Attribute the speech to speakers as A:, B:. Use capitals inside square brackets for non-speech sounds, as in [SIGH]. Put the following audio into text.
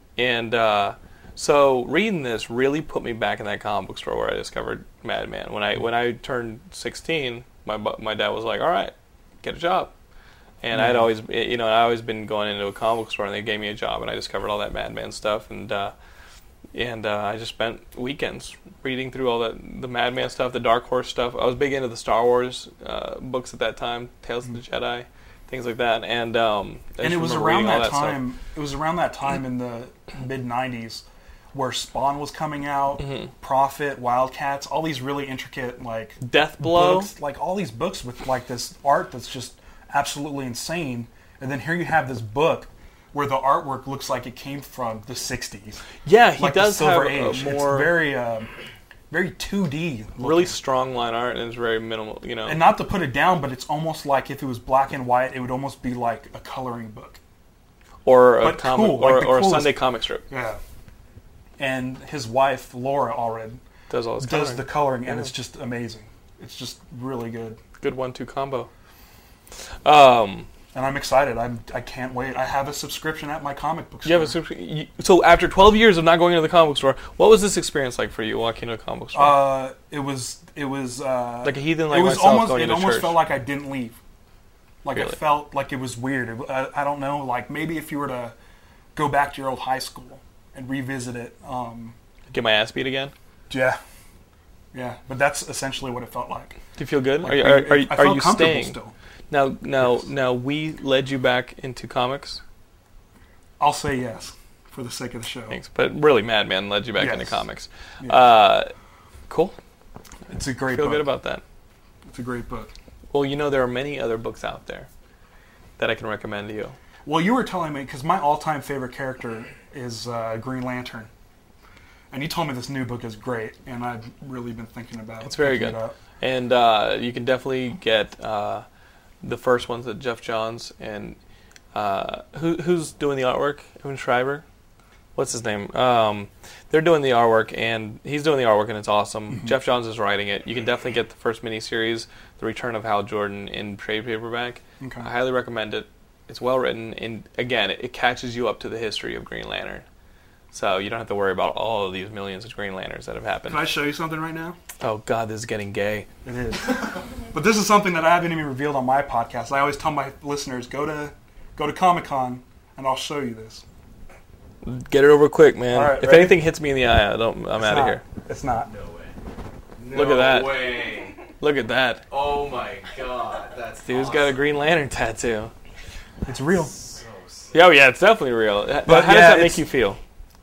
A: and uh, so reading this really put me back in that comic book store where I discovered Madman. When I when I turned sixteen, my bu- my dad was like, "All right, get a job." And
B: Mm.
A: I'd always, eh, you know, I always been going into a comic book store, and they gave me a job, and I discovered all that Madman stuff, and uh, and uh, I just spent weekends reading through all that the Madman stuff, the Dark Horse stuff. I was big into the Star Wars uh, books at that time, Tales of the Jedi, things like that, and um, I
B: Mm. and
A: just
B: it was
A: remember
B: around
A: reading all
B: that
A: stuff.
B: time. It was around that time in the mid '90s where Spawn was coming out,
A: Mm-hmm.
B: Prophet, Wildcats, all these really intricate like
A: Death Blow.
B: books, like all these books with like this art that's just absolutely insane. And then here you have this book where the artwork looks like it came from the '60s,
A: Yeah, he
B: like
A: does
B: the Silver
A: have a
B: Age.
A: more
B: it's very, um, very 2D. looking.
A: really strong line art, and it's very minimal. You know,
B: and not to put it down, but it's almost like if it was black and white, it would almost be like a coloring book.
A: or a
B: but
A: comic,
B: cool,
A: or,
B: like the
A: or a
B: coolest-
A: Sunday comic strip
B: Yeah. And his wife Laura Allred
A: does all this.
B: does the coloring, and
A: Oh, Yeah.
B: it's just amazing. It's just really good,
A: good one-two combo. Um,
B: and I'm excited. I'm I can't wait. I have a subscription at my comic book store.
A: you have a super, you, so after 12 years of not going into the comic book store, what was this experience like for you walking into a comic book store?
B: Uh, it was it was uh,
A: Like a heathen like
B: it was
A: myself
B: almost
A: going
B: it
A: to
B: almost
A: church.
B: felt like I didn't leave. Like
A: Really?
B: I felt like it was weird. It, I, I don't know. Like maybe if you were to go back to your old high school and revisit it. Um,
A: Get my ass beat again?
B: yeah, yeah. But that's essentially what it felt like.
A: Do you feel good?
B: Like,
A: are you, are, are, you-
B: I
A: are
B: felt
A: you
B: comfortable
A: staying?
B: still.
A: Now, now,
B: Yes.
A: now, we led you back into comics.
B: I'll say yes for the sake of the show.
A: Thanks, but really, Madman led you back into
B: Yes.
A: comics.
B: Yeah.
A: Uh, cool.
B: It's a great
A: Feel
B: book.
A: good about that.
B: it's a great book.
A: Well, you know there are many other books out there that I can recommend to you.
B: Well, you were telling me because my all-time favorite character is uh, Green Lantern, and you told me this new book is great, and I've really been thinking about
A: It's very
B: picking
A: good,
B: it up.
A: and uh, you can definitely get uh, the first ones that Jeff Johns and uh, who, who's doing the artwork? Evan Schreiber. What's his name? Um, they're doing the artwork, and he's doing the artwork, and it's awesome. Jeff Johns is writing it. You can definitely get the first miniseries, The Return of Hal Jordan, in trade paperback.
B: Okay.
A: I highly recommend it. It's well written, and again, it, it catches you up to the history of Green Lantern. So you don't have to worry about all of these millions of Green Lanterns that have happened.
B: Can I show you something right now?
A: Oh God, this is getting gay.
B: It is.
C: [LAUGHS]
B: but this is something that I haven't even revealed on my podcast. I always tell my listeners go to go to Comic Con, and I'll show you this.
A: Get it over quick, man.
B: All right,
A: if
B: ready?
A: anything hits me in the eye, I don't, I'm out of here.
B: It's not.
C: No way. No
A: Look at that.
C: way.
A: Look at that.
C: Oh my [LAUGHS] god. That's
A: Dude's
C: awesome.
A: got a Green Lantern tattoo.
B: It's real.
C: So sick.
A: Yeah, oh, yeah, it's definitely real. But how
B: But yeah,
A: does that
B: it's-
A: make you feel?